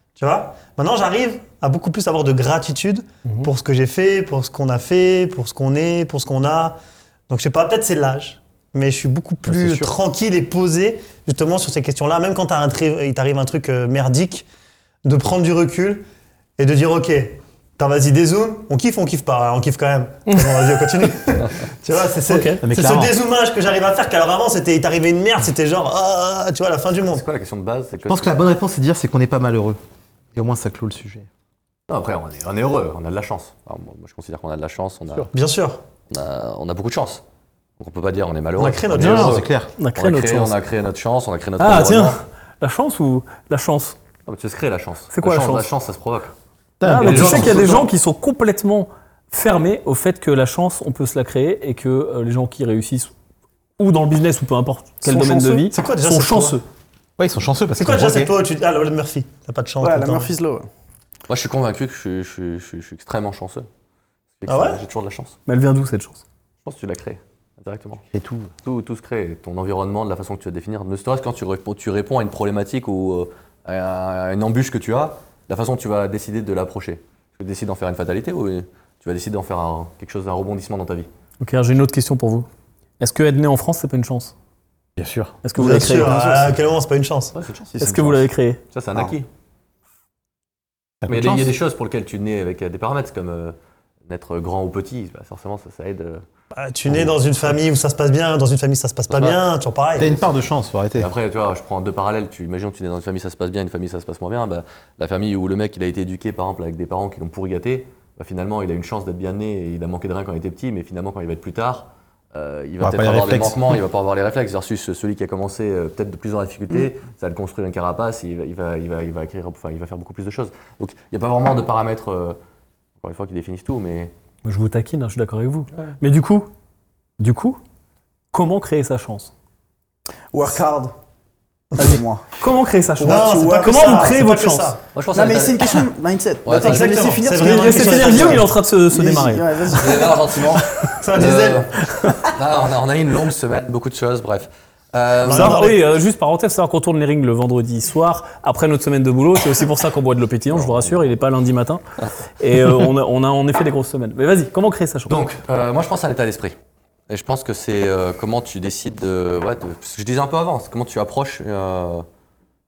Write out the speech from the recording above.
Tu vois Maintenant, j'arrive à beaucoup plus avoir de gratitude Mhm. pour ce que j'ai fait, pour ce qu'on a fait, pour ce qu'on est, pour ce qu'on a. Donc, je sais pas, peut-être c'est l'âge, mais je suis beaucoup plus c'est sûr. tranquille et posé justement sur ces questions-là. Même quand t'as un tri- il t'arrive un truc euh, merdique, de prendre du recul et de dire ok, t'as vas-y dézoome, on kiffe, on kiffe pas, hein, on kiffe quand même. Bon, vas-y, on continue. tu vois, c'est c'est- Ok, mais c'est clairement. ce dézoomage que j'arrive à faire qu'alors avant c'était, il t'arrivait une merde, c'était genre ah, tu vois la fin du monde. C'est quoi la question de base C'est Je pense que la bonne réponse, c'est de dire c'est qu'on n'est pas malheureux. Et au moins, ça clôt le sujet. Non, après, on est, on est heureux, on a de la chance. Alors, moi, moi, je considère qu'on a de la chance, on a, Bien sûr. on a, on a beaucoup de chance. Donc, on peut pas dire on est malheureux. On a créé notre est chance. heureux. Non, c'est clair. On a On a créé notre créé- chance. on a créé notre chance, on a créé notre Ah, environnement. tiens La chance ou la chance Non, mais tu se crées la chance. C'est quoi la chance La chance, ça se provoque. Ah, mais mais les tu gens sais sont qu'il y a des sautants. gens qui sont complètement fermés au fait que la chance, on peut se la créer et que euh, les gens qui réussissent ou dans le business ou peu importe quel Sont domaine chanceux. de vie C'est quoi déjà sont cette loi chanceux. Ouais, ils sont chanceux parce C'est qu'ils quoi ont déjà cette broqué. toi tu ah la loi de Murphy, t'as pas de chance. Ouais, tout le la temps. Murphy's Law. Moi, je suis convaincu que je, suis- je suis- je suis- je suis extrêmement chanceux. C'est que Ah ça- ouais J'ai toujours de la chance. Mais elle vient d'où cette chance Je pense que tu l'as créé directement. Et tout. Tout, tout se crée. Ton environnement, de la façon que tu vas définir. Ne serait-ce quand tu, réponds- tu réponds à une problématique ou euh, à à une embûche que tu as, la façon dont tu vas décider de l'approcher. Tu décides d'en faire une fatalité ou euh, tu vas décider d'en faire un- quelque chose, un rebondissement dans ta vie Ok, alors j'ai une autre question pour vous. Est-ce que être né en France, c'est pas une chance Bien sûr. Est-ce que vous Bien l'avez créé sûr, ah, à quel moment c'est pas une chance. Ouais, c'est une chance, si, c'est Est-ce une que vous chance. l'avez créé Ça, c'est un Ah. acquis. T'as Mais peu il de y a- il y a chance. des choses pour lesquelles tu nais avec euh, des paramètres comme euh, naître grand ou petit. Bah, forcément, ça, ça aide. euh, Bah, tu nais dans une famille où ça se passe bien, dans une famille où ça se passe pas Ouais. bien, toujours T'as pareil. une part de chance, faut arrêter. Et Après, tu vois, je prends deux parallèles. Tu imagines, tu es dans une famille, ça se passe bien, une famille, ça se passe moins bien. Bah, la famille où le mec, il a été éduqué, par exemple, avec des parents qui l'ont pourri gâté, bah, finalement, il a une chance d'être bien né et il a manqué de rien quand il était petit, mais finalement, quand il va être plus tard, euh, il Bah, va pas peut-être les avoir réflexes. des manquements, il va pas avoir les réflexes. Versus celui qui a commencé euh, peut-être de plus en difficulté, ça va le construire une carapace, il va, il va, il va, il va acquérir- enfin, il va faire beaucoup plus de choses. Donc, il n'y a pas vraiment de paramètres, euh, encore une fois, qui définissent tout, mais Je vous taquine, hein, je suis d'accord avec vous. Mais du coup, du coup, comment créer sa chance Work hard. Vas-y, moi. Comment créer sa chance Non, c'est pas que Comment ça, vous créez c'est pas votre que chance ça. moi, je pense Non, que mais ça- c'est une question de mindset. Ouais, Attends, je vais laisser exactement, finir. c'est parce vraiment que- une Laissez question finir de Guillaume, mindset. il est en train de se, se Vas-y, démarrer. ouais, vas-y. Vous avez un sentiment. Ça diesel. Euh, non, on, a, on a eu une longue semaine, beaucoup de choses, bref. Euh, Ça Ça, va, oui, euh, juste parenthèse, ça qu'on tourne les rings le vendredi soir après notre semaine de boulot. C'est aussi pour ça qu'on boit de l'eau pétillante, je vous rassure, il n'est pas lundi matin. Et euh, on, a, on a en effet des grosses semaines. Mais vas-y, comment créer sa chance Donc, euh, moi, je pense à l'état d'esprit. Et je pense que c'est euh, comment tu décides de, ouais, de- parce que Je disais un peu avant, c'est comment tu approches. euh,